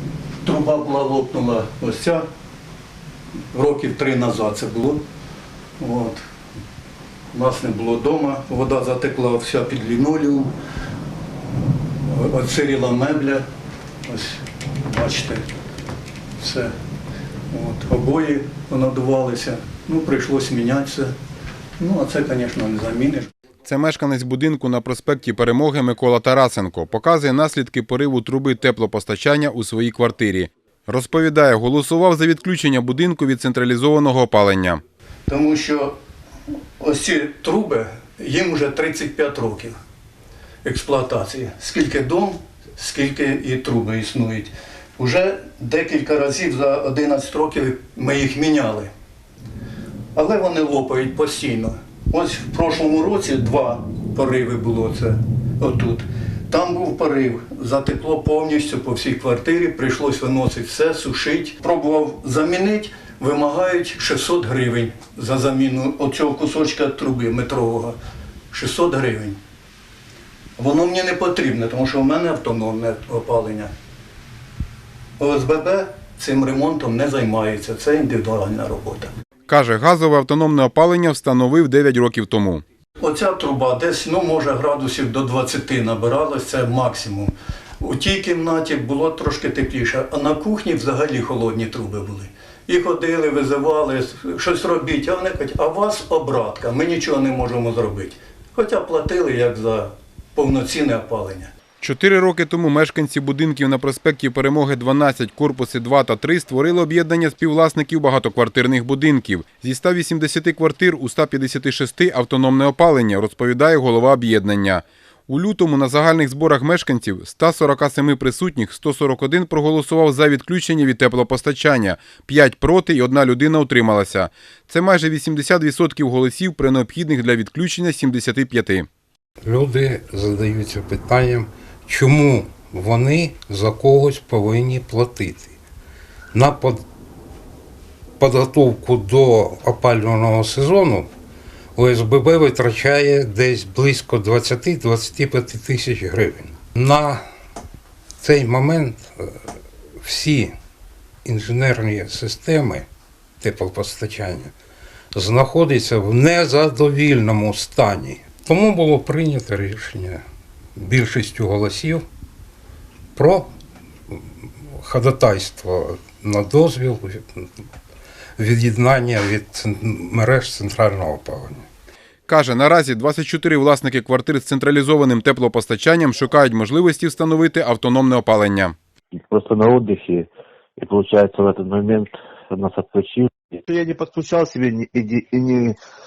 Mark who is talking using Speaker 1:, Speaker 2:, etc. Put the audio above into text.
Speaker 1: труба була лопнула ось ця. Років три назад це було. От. Нас не було вдома, вода затекла вся під лінолеум, оциріла мебля. Ось, бачите, все. От, обої понадувалися. Ну, прийшлось міняти це. Ну, а це, звісно, не заміниш.
Speaker 2: Це мешканець будинку на проспекті Перемоги Микола Тарасенко. Показує наслідки пориву труби теплопостачання у своїй квартирі. Розповідає, голосував за відключення будинку від централізованого опалення.
Speaker 1: Тому що ось ці труби, їм вже 35 років експлуатації. Скільки дом, скільки і труби існують. Уже декілька разів за 11 років ми їх міняли. Але вони лопають постійно. Ось в прошлому році два пориви було це отут. Там був порив, затекло повністю по всій квартирі, прийшлось виносити все, сушити. Пробував замінити, вимагають 600 гривень за заміну оцього кусочка труби метрового. 600 гривень. Воно мені не потрібне, тому що в мене автономне опалення. ОСББ цим ремонтом не займається, це індивідуальна робота.
Speaker 2: Каже, газове автономне опалення встановив 9 років тому.
Speaker 1: Оця труба десь, ну, може, градусів до 20 набиралась, це максимум. У тій кімнаті було трошки тепліше, а на кухні взагалі холодні труби були. І ходили, визивали, щось робіть, а вони кажуть, а вас обратка, ми нічого не можемо зробити. Хоча платили як за повноцінне опалення.
Speaker 2: Чотири роки тому мешканці будинків на проспекті Перемоги 12, корпуси 2 та 3 створили об'єднання співвласників багатоквартирних будинків. Зі 180 квартир у 156 автономне опалення, розповідає голова об'єднання. У лютому на загальних зборах мешканців 147 присутніх 141 проголосував за відключення від теплопостачання, 5 проти і одна людина утрималася. Це майже 80% голосів при необхідних для відключення 75.
Speaker 3: Люди задаються питанням, чому вони за когось повинні платити. На підготовку до опалювального сезону ОСББ витрачає десь близько 20-25 тисяч гривень. На цей момент е, всі інженерні системи теплопостачання знаходяться в незадовільному стані. Тому було прийнято рішення більшістю голосів про ходатайство на дозвіл від'єднання від мереж центрального опалення.
Speaker 2: Каже, наразі 24 власники квартир з централізованим теплопостачанням шукають можливості встановити автономне опалення.
Speaker 4: Просто на отдыхе, і виходить, в этот момент нас отключили. Я не підключав себе и не, и не